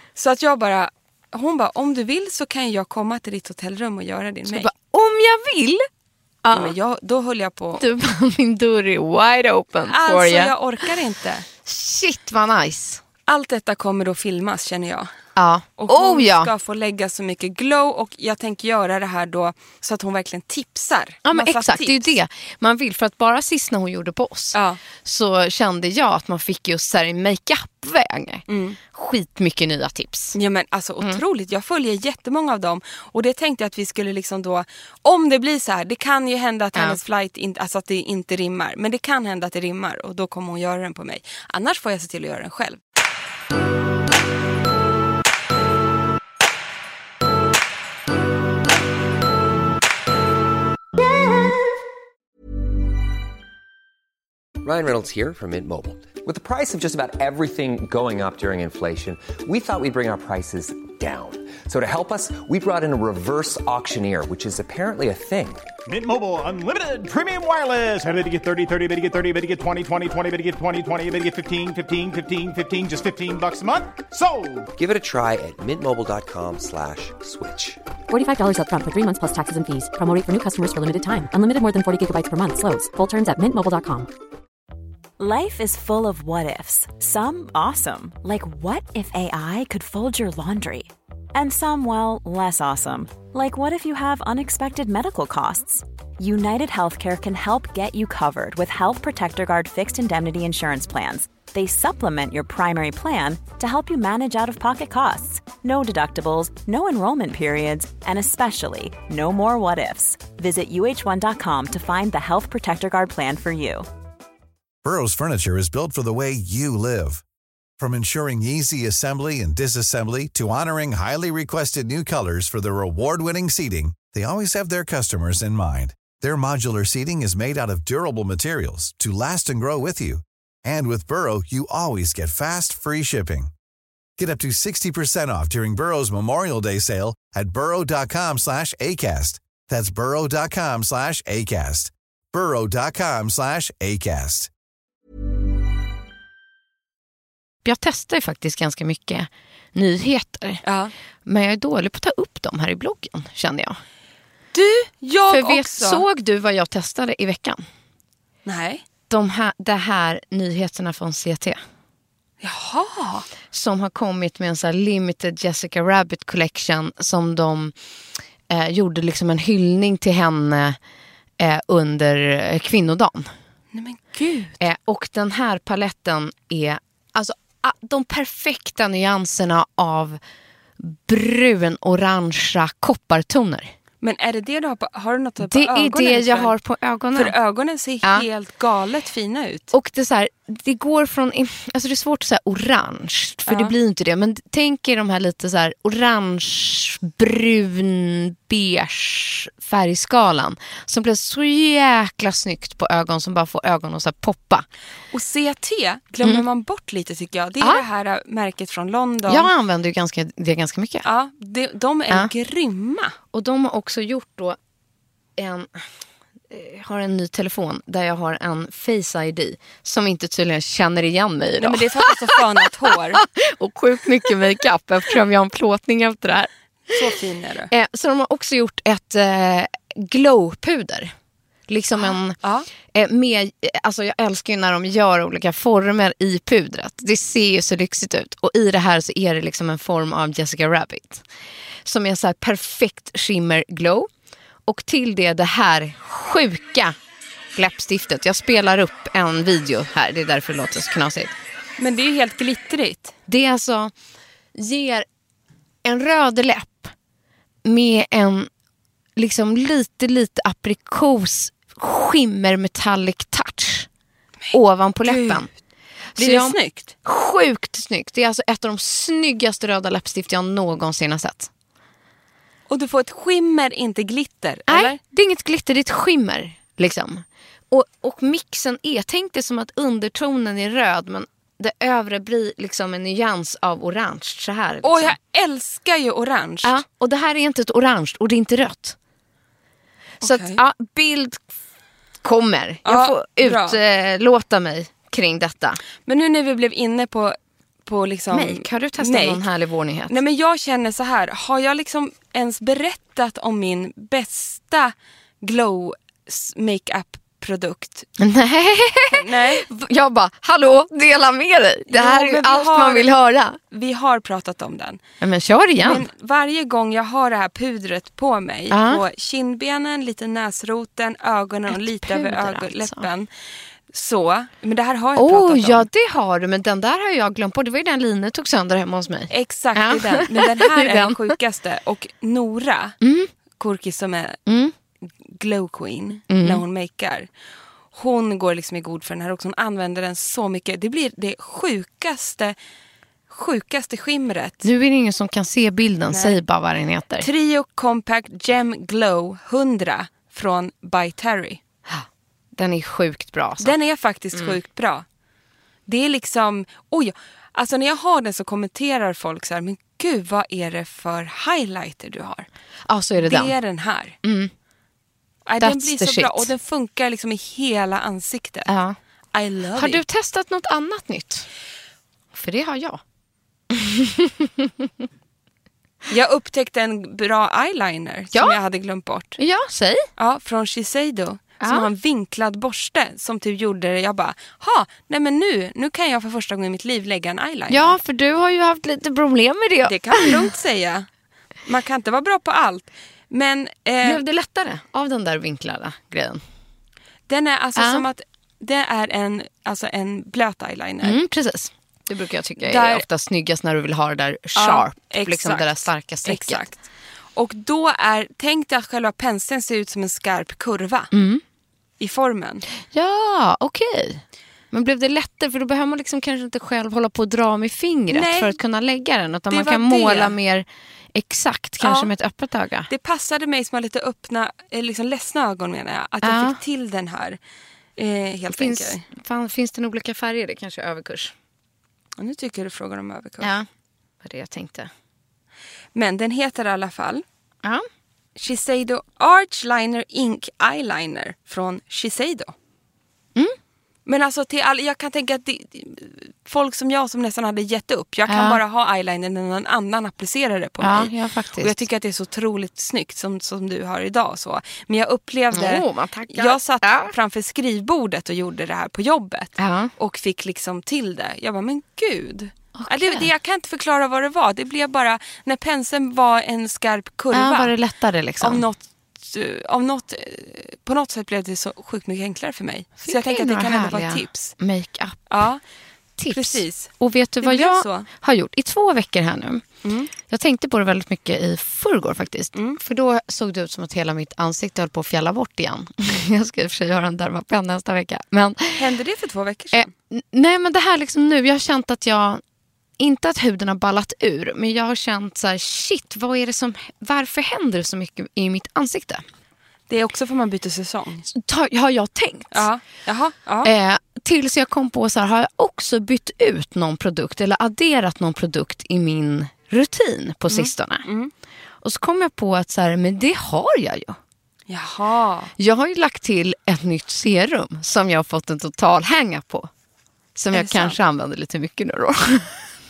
Så att jag bara, hon bara, om du vill så kan jag komma till ditt hotellrum och göra din make. Bara, om jag vill. Ja. Men jag, då höll jag på. Du bara, min dörr är wide open for Alltså you. jag orkar inte. Shit vad nice. Allt detta kommer då filmas känner jag. Ja. Och hon oh ja. ska få lägga så mycket glow och jag tänker göra det här då så att hon verkligen tipsar. Ja men Massa exakt, det är ju tips. det man vill. För att bara sist när hon gjorde på oss Ja. så kände jag att man fick just så här i makeup-väg Mm. skitmycket nya tips. Ja men alltså Mm. otroligt, jag följer jättemånga av dem och det tänkte jag att vi skulle liksom då, om det blir så här, det kan ju hända att Ja. hennes flight inte, alltså att det inte rimmar, men det kan hända att det rimmar och då kommer hon göra den på mig. Annars får jag se till att göra den själv. Ryan Reynolds here from Mint Mobile. With the price of just about everything going up during inflation, we thought we'd bring our prices down. So to help us, we brought in a reverse auctioneer, which is apparently a thing. Mint Mobile unlimited premium wireless. Ready to get 30, 30, bit to get 30, bit to get 20, 20, 20, bit to get 20, 20, bit to get 15, 15, 15, 15 just 15 bucks a month. Sold. Give it a try at mintmobile.com slash switch. $45 upfront for three months plus taxes and fees. Promo rate for new customers for limited time. Unlimited more than 40 gigabytes per month. Slows. Full terms at mintmobile.com. Life is full of what ifs. Some awesome, like what if AI could fold your laundry? And some, well, less awesome, like what if you have unexpected medical costs? United Healthcare can help get you covered with Health Protector Guard fixed indemnity insurance plans. They supplement your primary plan to help you manage out of pocket costs. No deductibles, no enrollment periods, and especially no more what ifs. Visit uh1.com to find the Health Protector Guard plan for you. Burrow's furniture is built for the way you live. From ensuring easy assembly and disassembly to honoring highly requested new colors for their award-winning seating, they always have their customers in mind. Their modular seating is made out of durable materials to last and grow with you. And with Burrow, you always get fast, free shipping. Get up to 60% off during Burrow's Memorial Day sale at burrow.com slash ACAST. That's burrow.com slash ACAST. burrow.com slash ACAST. Jag testar ju faktiskt ganska mycket nyheter. Ja. Men jag är dålig på att ta upp dem här i bloggen känner jag. Du, jag För vet, också. såg du vad jag testade i veckan? Nej. De här, det här nyheterna från CT. Jaha. som har kommit med en så här limited Jessica Rabbit collection som de eh, gjorde liksom en hyllning till henne eh, under eh, kvinnodagen. Nej men gud. Eh, och den här paletten är alltså a- de perfekta nyanserna av brun, orangea koppartoner. Men är det det du har på, har du något på Det ögonen? är det jag för? har på ögonen. För ögonen ser Ja. helt galet fina ut. Och det, är så här, det går från, alltså det är svårt att säga orange, för det blir inte det. Men tänk er de här lite så här orange, brun, beige färgskalan. Som blir så jäkla snyggt på ögon som bara får ögonen att så här poppa. Och CT glömmer man bort lite tycker jag. Det är Mm. Ja. det här äh, märket från London. Jag använder ju ganska, det ganska mycket. Ja, de, de är Ja. grymma. Och de har också gjort då en, eh, har en ny telefon där jag har en face ID som inte tydligen känner igen mig Nej, idag. men det är för att jag har så fönat hår. Och sjukt mycket makeup eftersom jag har en plåtning efter det här. Så fin är du. Eh, så de har också gjort ett eh, glowpuder. Liksom en, ja. eh, med, alltså jag älskar ju när de gör olika former i pudret. Det ser ju så lyxigt ut. Och i det här så är det liksom en form av Jessica Rabbit. Som är så här perfekt shimmer glow. Och till det det här sjuka läppstiftet. Jag spelar upp en video här, det är därför det låter så knasigt. Men det är ju helt glittrigt. Det är alltså ger en röd läpp med en liksom lite, lite aprikos skimmer metallic touch. ovanpå läppen. Blir det jag- snyggt? Sjukt snyggt. Det är alltså ett av de snyggaste röda läppstift jag någonsin har sett. Och du får ett skimmer, inte glitter? Eller? Nej, det är inget glitter, det är ett skimmer. Liksom. Och, och mixen är, tänk dig som att undertonen är röd men det övre blir liksom en nyans av orange. Så här, liksom. Åh, jag älskar ju orange. ja, och det här är inte ett orange och det är inte rött. Så att, Okej. ja, bild kommer. Ja, Jag får bra. utlåta mig kring detta. Men nu när vi blev inne på, på liksom... Make, har du testat make. någon härlig vår nyhet? Nej men jag känner så här, har jag liksom ens berättat om min bästa glow s- makeup produkt? Nej. Nej. Jag bara, hallå, dela med dig. Det Jo, här är ju men vi allt har- man vill höra. Vi har pratat om den. Ja, Men kör igen. Men varje gång jag har det här pudret på mig, Ja. på kindbenen, lite näsroten, ögonen och Ett lite puder över alltså. ögonläppen. Så, men det här har jag pratat Oh, om. ja det har du, men den där har jag glömt bort. Det var ju den Line tog sönder hemma hos mig. Exakt, Ja. det är den. Men den här Det är är den den. Mm. sjukaste. Och Nora Kurki som är glow queen Mm. när hon makear. Hon går liksom i god för den här också. Hon använder den så mycket. Det blir det sjukaste, sjukaste skimret. Nu är det ingen som kan se bilden, säg bara vad den heter. Trio Compact Gem Glow 100 från By Terry. Den är sjukt bra. Alltså. Den är faktiskt sjukt bra. Det är liksom, oj, alltså när jag har den så kommenterar folk så här, men gud vad är det för highlighter du har? Ja, så är det, Det den. Mm. är den här. Aj, den That's blir the så bra shit. och den funkar liksom i hela ansiktet. Ja. I love Har du it. testat något annat nytt? För det har jag. Jag upptäckte en bra eyeliner som Ja. jag hade glömt bort. Ja, säg. Ja, från Shiseido. Ja. Som har en vinklad borste som typ gjorde det. Jag bara, ha, nej men nu, nu kan jag för första gången i mitt liv lägga en eyeliner. Ja, för du har ju haft lite problem med det. Det kan man lugnt säga. Man kan inte vara bra på allt. Men eh, Blev det lättare av den där vinklade grejen? den är alltså Ja. som att det är en, alltså en blöt eyeliner. Mm, precis. Det brukar jag tycka är Där- ofta snyggast när du vill ha det där Ja, sharp, exakt. liksom det där starka strecket. Exakt. Och då är, tänk dig att själva penseln ser ut som en skarp kurva Mm. i formen. Ja, okej. Men blev det lättare? För då behöver man liksom kanske inte själv hålla på och dra med fingret Nej. för att kunna lägga den. Utan Det man var kan det. måla mer exakt, kanske Ja. med ett öppet öga. Det passade mig som har lite öppna, eh, liksom ledsna ögon menar jag, att jag Ja. fick till den här. Eh, helt Finns, enkelt. fan, finns det nog olika färger? Det kanske är överkurs. Och nu tycker jag du frågar om överkurs. Ja, vad det jag tänkte. Men den heter i alla fall Ja. Shiseido Arch Liner Ink Eyeliner från Shiseido. Mm. Men alltså till all, jag kan tänka att det, folk som jag som nästan hade gett upp. Jag kan Ja. bara ha eyeliner när någon annan applicerar det på Ja, mig. ja, faktiskt. Och jag tycker att det är så otroligt snyggt som, som du har idag. Så. Men jag upplevde, Åh, man tackar. jag satt Ja. framför skrivbordet och gjorde det här på jobbet. Ja. Och fick liksom till det. Jag bara, men gud. Ja, Det, Okej. det, jag kan inte förklara vad det var. Det blev bara, när penseln var en skarp kurva Ja, var det lättare liksom? av något, eh, av något, eh, på något sätt blev det så sjukt mycket enklare för mig. Fick så jag tänker att vi det kan några ändå vara ett härliga tips. Make-up. Ja, tips. Precis. Och vet du Det vad blev jag så. Mm. har gjort i två veckor här nu? Jag tänkte på det väldigt mycket i förrgår faktiskt. För då såg det ut som att hela mitt ansikte höll på att fjälla bort igen. jag ska i och för sig göra en dermapen nästa vecka. Men, hände det för två veckor eh, sedan? n- nej men det här liksom nu, jag har känt att jag, inte att huden har ballat ur, men jag har känt så här, shit, vad är det som, varför händer det så mycket i mitt ansikte? Det är också för man byter säsong. Ta, har jag tänkt. Ja, jaha. Ja. Eh, tills jag kom på så här, har jag också bytt ut någon produkt eller adderat någon produkt i min rutin på sistone? Och så kom jag på att så här, men det har jag ju. Jaha. Jag har ju lagt till ett nytt serum som jag har fått en total hänga på. Som Är jag det kanske använder lite mycket nu då.